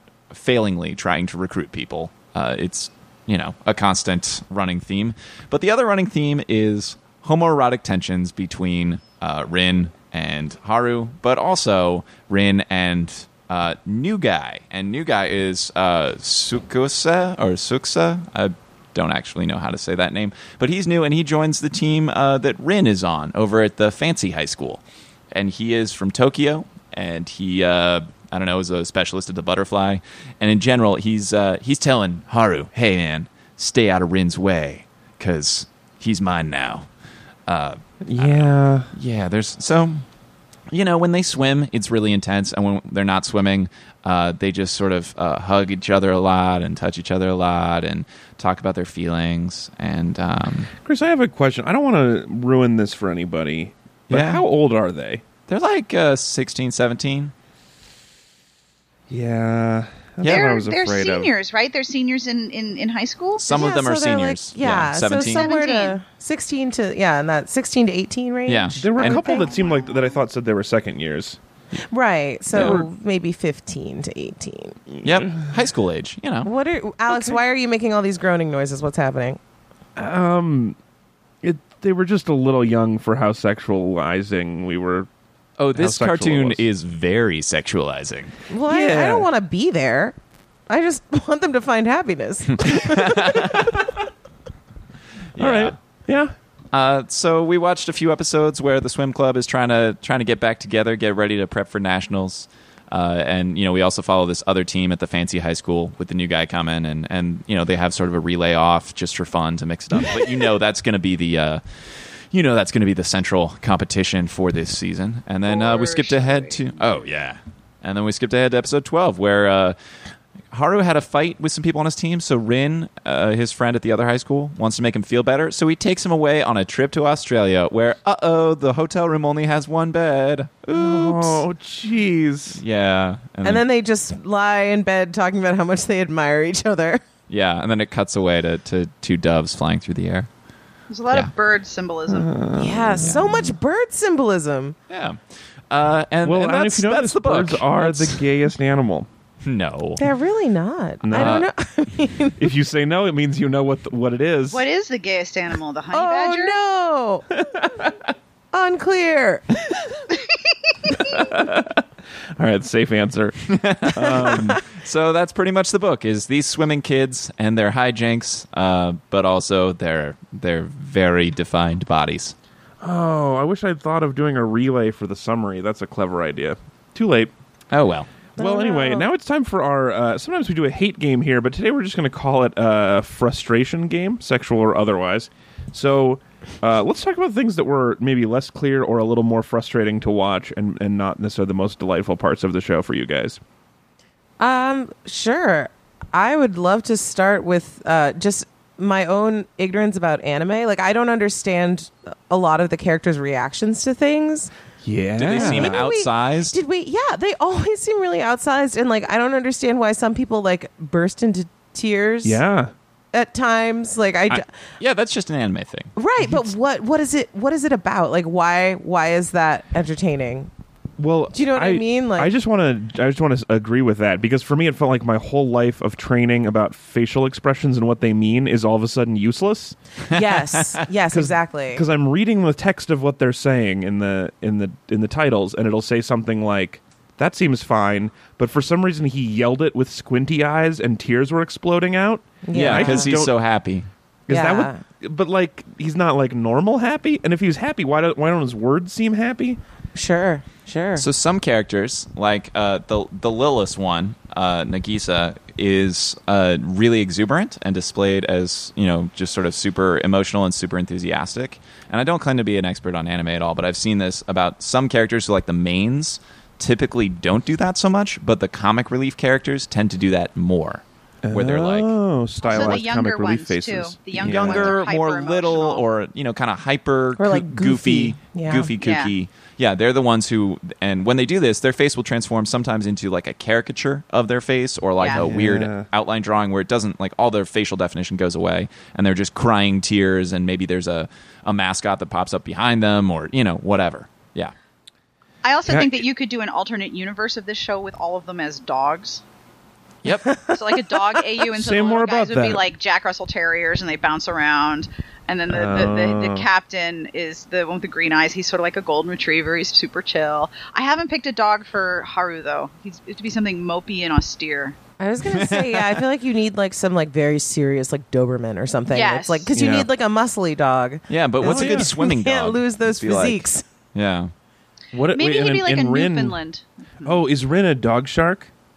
failingly trying to recruit people. Uh, it's you know a constant running theme, but the other running theme is homoerotic tensions between uh, Rin and Haru, but also Rin and uh, new guy. And new guy is uh, Sukusa or Suksa. I don't actually know how to say that name, but he's new and he joins the team uh, that Rin is on over at the fancy high school and he is from Tokyo, and he uh, I don't know is a specialist at the butterfly, and in general he's uh, he's telling Haru, hey man, stay out of Rin's way, cause he's mine now. Yeah. Yeah, there's so you know when they swim, it's really intense, and when they're not swimming, uh, they just sort of uh, hug each other a lot and touch each other a lot and talk about their feelings and um, Chris, I have a question. I don't want to ruin this for anybody, but Yeah. how old are they? they're like uh, 16, 17. Yeah. That's what I They're, was they're afraid of. seniors, right? They're seniors in, in, in high school. Some of Yeah, them so are they're seniors. Like, yeah, so 17. somewhere to 17. sixteen to yeah, in that sixteen to eighteen range. Yeah. There were a And- couple that seemed like that I thought said they were second years. right. So They were- maybe fifteen to eighteen. Yep, high school age. You know. What are Alex? Why are you making all these groaning noises? What's happening? It, they were just a little young for how sexualizing we were. Oh, this sexual it cartoon was. is very sexualizing. Well, I- I, Yeah. don't want to be there. I just want them to find happiness. All right. Yeah. Uh, so we watched a few episodes where the swim club is trying to trying to get back together, get ready to prep for nationals. Uh, and you know we also follow this other team at the fancy high school with the new guy coming, and and you know they have sort of a relay off just for fun to mix it up. But you know that's going to be the uh, you know that's going to be the central competition for this season. And then uh, we Or skipped should ahead to oh yeah, and then we skipped ahead to episode twelve where uh, Haru had a fight with some people on his team, so Rin, uh, his friend at the other high school, wants to make him feel better, so he takes him away on a trip to Australia, where uh oh, the hotel room only has one bed. Oops. Oh, jeez. Yeah, and then they just lie in bed talking about how much they admire each other. yeah, and then it cuts away to, to two doves flying through the air. There's a lot Yeah. of bird symbolism. Uh, Oh, yeah, so much bird symbolism. Yeah, uh, and, Well, and I don't know that's, if you know that's this, the book. birds are the That's- gayest animal. no. They're really not. I Nah. don't know. if you say no, it means you know what th- what it is. What is the gayest animal? The honey badger? Oh no. Unclear. All right, safe answer. So that's pretty much the book: is these swimming kids and their hijinks, uh, but also their their very defined bodies. oh, I wish I'd thought of doing a relay for the summary. That's a clever idea. Too late. Oh well. Well, Oh, anyway, no. now it's time for our. Uh, sometimes we do a hate game here, but today we're just going to call it a frustration game, sexual or otherwise. So Uh, let's talk about things that were maybe less clear or a little more frustrating to watch, and and not necessarily the most delightful parts of the show for you guys. Um, sure. I would love to start with uh, just my own ignorance about anime. Like, I don't understand a lot of the characters' reactions to things. Yeah, Did they seem Didn't we- outsized? did we? Yeah, they always seem really outsized, and like I don't understand why some people like burst into tears. Yeah, at times. Like I, d- yeah, that's just an anime thing. right, but what what is it? What is it about? Like why why is that entertaining? Well, Do you know what I mean? Like- I just want to, I just want to agree with that because for me, it felt like my whole life of training about facial expressions and what they mean is all of a sudden useless Yes, yes, exactly. because I'm reading the text of what they're saying in the in the in the titles, and it'll say something like. That seems fine, but for some reason he yelled it with squinty eyes and tears were exploding out. Yeah. Yeah, I because just he's don't- so happy. Is Yeah. that what? But like, he's not like normal happy. And if he was happy, why don't why don't his words seem happy? Sure, sure. So some characters, like uh, the the Lilith one, uh, Nagisa, is uh, really exuberant and displayed as you know just sort of super emotional and super enthusiastic. And I don't claim to be an expert on anime at all, but I've seen this about some characters who like the mains typically don't do that so much, but the comic relief characters tend to do that more, where they're like oh, Also, stylized the younger comic relief ones faces. too. The younger Yeah. ones younger, are more little, hyper-emotional. or you know, kind of hyper, Or, coo- like, goofy. Yeah. goofy, Yeah. kooky. Yeah. they're the ones who, and when they do this, their face will transform sometimes into like a caricature of their face, or like Yeah. a weird Yeah. outline drawing where it doesn't like all their facial definition goes away, and they're just crying tears, and maybe there's a a mascot that pops up behind them, or you know, whatever. Yeah, I also Yeah. think that you could do an alternate universe of this show with all of them as dogs. yep. So like a dog AU and so Say the more little guys about would be that. like Jack Russell Terriers and they bounce around. And then the, the, the, Oh. the captain is the one with the green eyes. He's sort of like a golden retriever. He's super chill. I haven't picked a dog for Haru though. He's it'd be something mopey and austere. I was gonna say, yeah, I feel like you need like some like very serious like Doberman or something. Yes. It's like because you Yeah. need like a muscly dog. Yeah, but what's Oh, a good yeah. swimming you can't dog? lose those Be like- physiques. yeah. What, Maybe wait, he'd and be in- like in a Rin- Newfoundland. Oh, is Rin a dog shark?